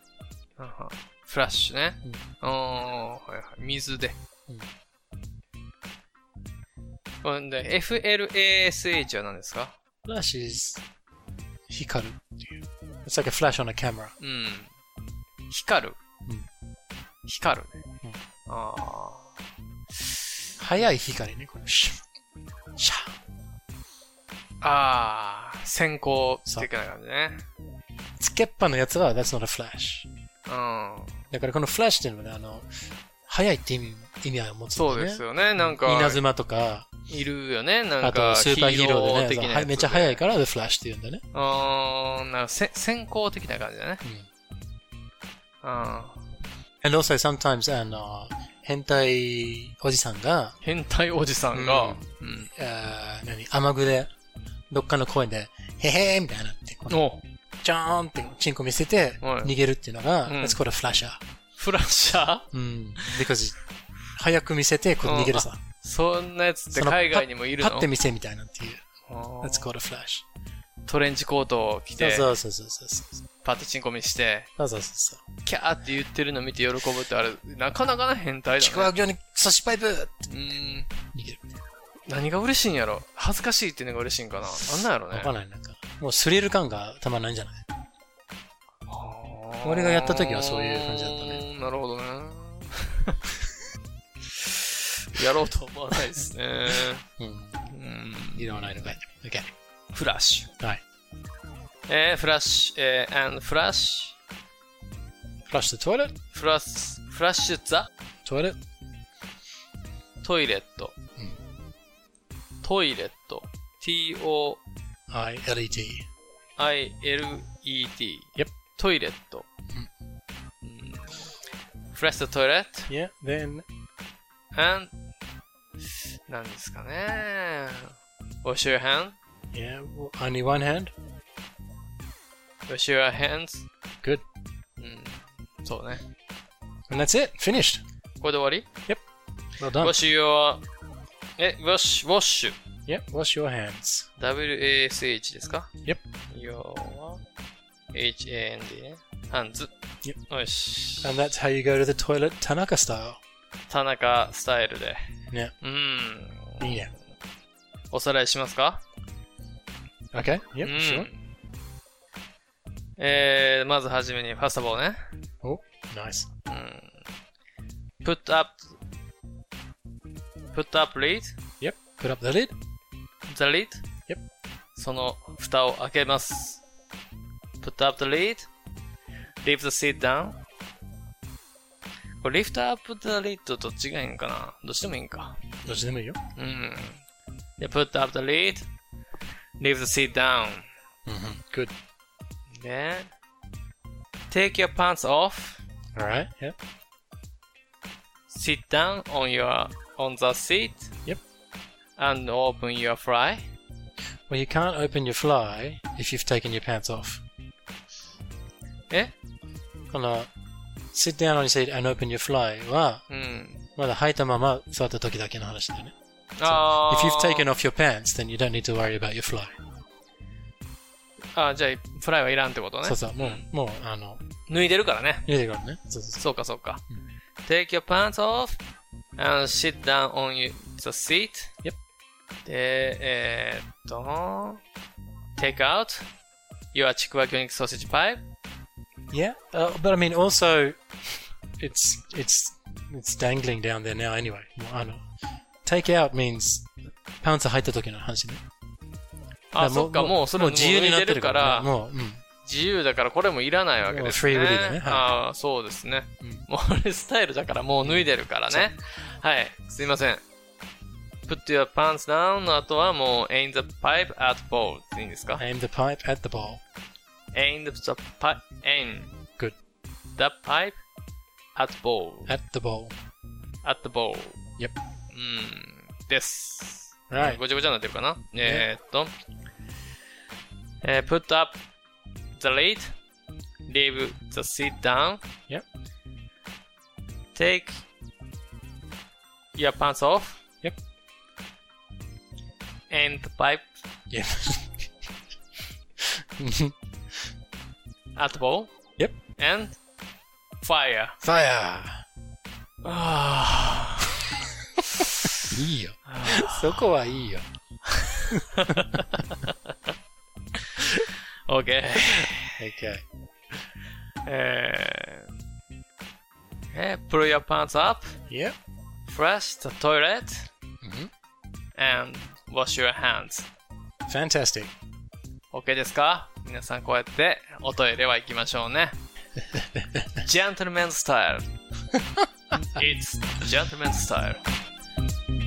はんはんフラッシュね。うんおー、はいはい。水で。うんほんで、FLASH は何ですか flash is 光るっていう。It's like a flash on a camera. うん。光る。うん光るね。うんあ速い光ね、これ。シャンシャンあ。ああ、先行的な感じね。つけっぱのやつは that's not a flash。うん。だからこのフラッシュっていうのはね、あの、速いって意味意味合いを持つんだそようね。ですよね。なん稲か、妻とか、いるよね。なんあとか、スーパーヒーローで的ね、なはやつめっちゃ速いから The Flash って言うんだね。あーなんかせ先行的な感じだね。うんあー And also sometimes あの、変態おじさんが、変態おじさんが、うん。あー何、雨具で、どっかの公園で、へへーみたいなって、このおちょーんってチンコ見せて、はい逃げるっていうのが、うん that's called a flasher. フラッシャーうん。because 早く見せて、こう逃げるさ。そんなやつってその海外にもいるのパッて見せみたいなっていう。あー that's called a flash. トレンチコートを着て、そうそうそうそうそう。パッてチンコ見して、そうそうそうそう。キャーって言ってるの見て喜ぶってあれ、なかなかな変態ちくだわね。行に差しパイプってうーん。逃げる。何が嬉しいんやろ恥ずかしいっていうのが嬉しいんかななんなんやろねわかんない、なんか。もうスリル感がたまんないんじゃないあー俺がやった時はそういう感じだったね。なるほどね。 やろうと思わないですね。うん。うん。いらないのかい。OK。フラッシュ。はい。えー、フラッシュ、えー、and フラッシ flush the toilet, ュ、フラッシュ、フラッシュザ toilet, トイレット。うんトイレット。 I, LED. T-O-I-L-E-T。 Yep. トイレット。うんフラッシュトイレット。 Yeah, then, hand なんですかね wash your hand yeah, only one hand. wash your hands Good. うんそうね And that's it. Finished. これで終わ Well り done. wash your え wash wash Yep, wash your hands. WASH ですか Yep. your HAND ね hands Yep. よし And that's how you go to the toilet Tanaka style. 田中スタイルでねうんいいねおさらいしますか Okay. うん Yep, sure. えーまずはじめにファスタボーね Oh, nice. put up put up lid Yep. Put up the lid. the lid Yep. その蓋を開けます put up the lid leave the seat down これ lift up the lid とどっちがいいんかなどっちでもいいんかどっちでもいいよ。うんで put up the lid leave the seat down Good. で take your pants off Alright. Yep. sit down on your on the seat Yep. and open your fly Well, you can't open your fly if you've taken your pants off. えこの、sit down on your seat and open your fly は、うんまだ履いたまま座った時だけの話だよね。あ If ー you've taken off your pants, then you don't need to worry about your fly. あーじゃあ、フライはいらんってことねそう。そう、もう、もう、あの、脱いでるからね。入れてからね。そうそうそそうか、そうか。Take your pants off and sit down on you- the seat. Yep. で、えーっと、take out your ちくわ魚肉ソーセージパイプ。う。Yeah, uh, but I mean, also, it's, it's, it's dangling down there now anyway. もうあの、take out means, パンツ履いた時の話ね。あ、そっか、もうそれも自由になってるから、もう、うん。自由だからこれもいらないわけですね。もうフリーウィリーだねはいああ、そうですね。うんもうあれスタイルだからもう脱いでるからね。はい、すいません。put your pants down の後はもう aim the pipe at ball でいいんですか、 aim the pipe at the ball. aim the pipe, aim Good. the pipe at ball, At the ball. at the ball. Yep. ううん、です。 Right. ごちゃごちゃになってるかな。えーっと、えー put up the lid, leave the seat down, Yep. take your pants off, Yep. and the pipe Yeah. at the ball, Yep. and fire. Fire. あいいよ。そこはいいよ。あ、OK。 Okay. えー、えー pull Eh. your pants up, Yep. flush the toilet, Mhm. and wash your hands. Fantastic. OK ですか皆さんこうやっておトイレは行きましょう ね。Gentleman style. It's gentleman style.